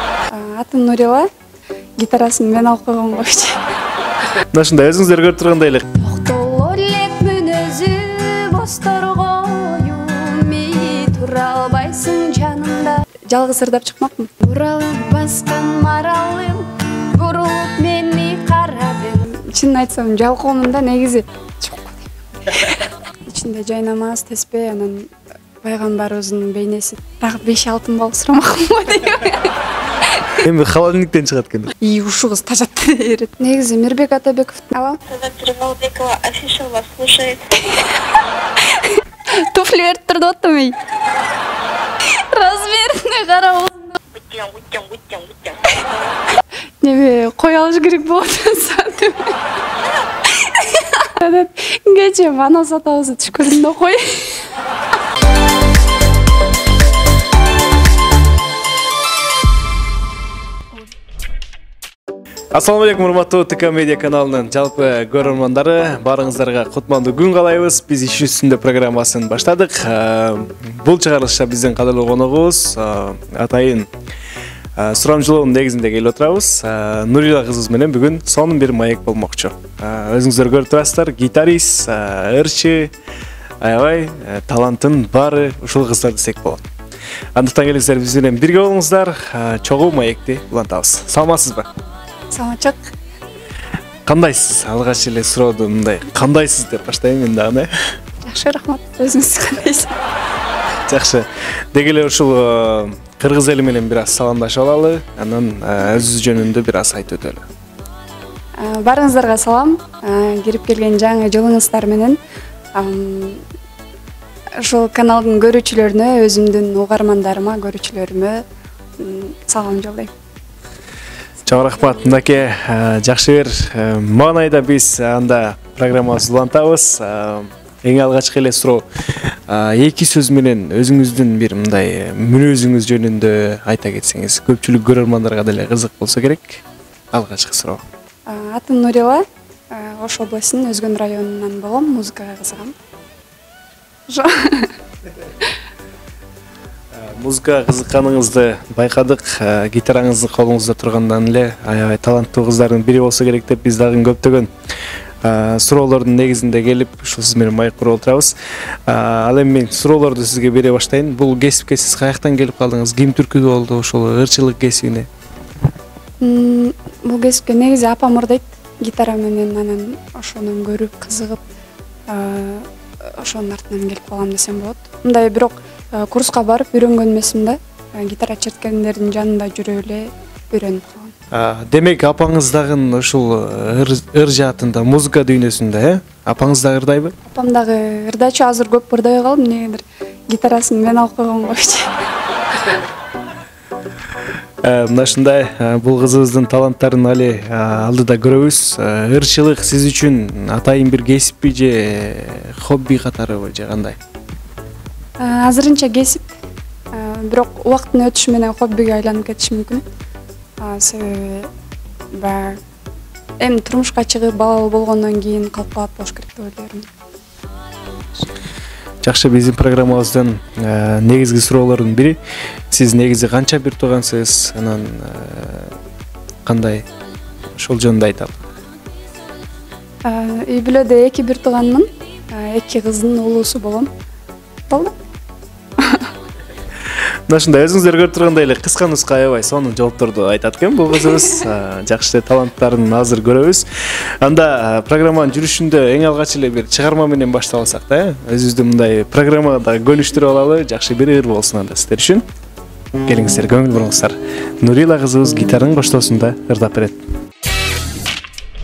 атым нурила. Гитарасын мен алып койгон койчу мына ушундай өзүңүздөр көрүп тургандай эле токтоло элек мүнөзү бозторгою мени тура албайсың жанымда. Жалгыз ырдап чыкмакмын уралып баскан маралым. Бурулуп мени карадың чынын айтсам жалкоомун да негизи ичинде жай намаз теспе анан пайгамбарыбыздын бейнеси дагы беш алтын балл сурамакмын го дейм эми холодильниктен чыгат экен и ушул кыз тажатты дей берет негизи мирбек атабеков алло Рыбалбекова офишал вас слушает. туфли размерине карап Уйдем, уйдем, уйдем, уйдем. неме кое алыш керек болуп атат анан кечээ манас атабызды түш көрдүм да кой ассалому алейкум урматтуу тк медиа каналынын жалпы көрөрмандары баарыңыздарга кутмандуу күн каалайбыз биз иш үстүндө программасын баштадык Э, бул чыгарылышта биздин кадырлуу коногубуз э, атайын э, сурамжылоонун негизинде келип отурабыз нурила кызыбыз менен бүгүн сонун бир маек болмокчу өзүңүздөр көрүп турасыздар гитарист ырчы аябай таланттын баары ушул кыздар десек болот андыктан келиңиздер биз менен бирге болуңуздар чогуу маекти улантабыз саламатсызбы саламатчок кандайсыз? Алгач эле сурооду мындай кандайсыз деп баштайм мен дагы э жакшы рахмат. Өзүңүз кандайсыз. Жакшы. Деги эле ушул э, кыргыз эли менен бир аз саламдашып алалы анан э, өзүбүз жөнүндө бир аз айтып өтөлү. Э, баарыңыздарга салам. Кирип келген жаңы жылыңыздар менен. Ушул каналдын көрүүчүлөрүнө өзүмдүн угармандарыма көрүүчүлөрүмө салам жолдойм чоң рахмат. Мынакей э, жакшы бир э, маанайда биз анда программабызды улантабыз Э, эң алгачкы эле суроо э, эки сөз менен өзүңүздүн бир мындай э, мүнөзүңүз жөнүндө айта кетсеңиз көпчүлүк көрөрмандарга деле кызык болсо керек. Алгачкы суроо Э, атым нурила. Э, ош областынын өзгөн районунан болгом музыкага кызыгам ошо музыкага кызыкканыңызды байкадык Э, гитараңызды колуңузда тургандан эле аябай таланттуу кыздардын бири болсо керек деп биз дагы көптөгөн э, суроолордун негизинде келип ушул сиз менен маек куруп отурабыз Э, ал эми мен суроолорду сизге бере баштайын. Бул кесипке сиз каяктан келип калдыңыз? Ким түрткү болду ушул ырчылык кесибине М, бул кесипке негизи апам ырдайт. Гитара менен анан ошондон көрүп кызыгып ошонун артынан келип калгам десем болот. Мындай бирок курска барып үйрөнгөн эмесмин да Э, гитара черткендердин жанында жүрүп эле үйрөнүп калгам Э, демек апаңыз дагы ушул ыр ыр жаатында музыка дүйнөсүндө э апаңыз дагы ырдайбы апам дагы ырдачу азыр көп ырдабай калдым эмнегедир гитарасын мен алып койгон койчу Э, мына ушундай э, бул кызыбыздын таланттарын али э, алдыда көрөбүз. Э, ырчылык сиз үчүн атайын бир кесиппи же э, хобби катарыбы же кандай? Э, азырынча кесип Э, бирок убакыттын өтүшү менен хоббиге айланып кетиши мүмкүн. Себеби баягы эми турмушка чыгып балалуу болгондон кийин калп болуш керек деп ойлойм. Жакшы биздин программабыздын э, негизги суроолорунун бири. Сиз негизи канча бир туугансыз анан э, кандай ошол жөнүндө айталы Э, үй бүлөдө эки бир тууганмын. Э, эки кыздын уулусу болом. Болду мына ушундай өзүңүздөр көрүп тургандай эле кыска нуска аябай сонун жоопторду айтат экен бул кызыбыз Э, жакшы таланттарын азыр көрөбүз анда э, программанын жүрүшүндө эң алгач эле бир чыгарма менен баштап алсак да э өзүбүздү мындай программада көнүштүрүп алалы жакшы бир ыр болсун анда сиздер үчүн келиңиздер көңүл буруңуздар нурила кызыбыз гитаранын коштоосунда ырдап берет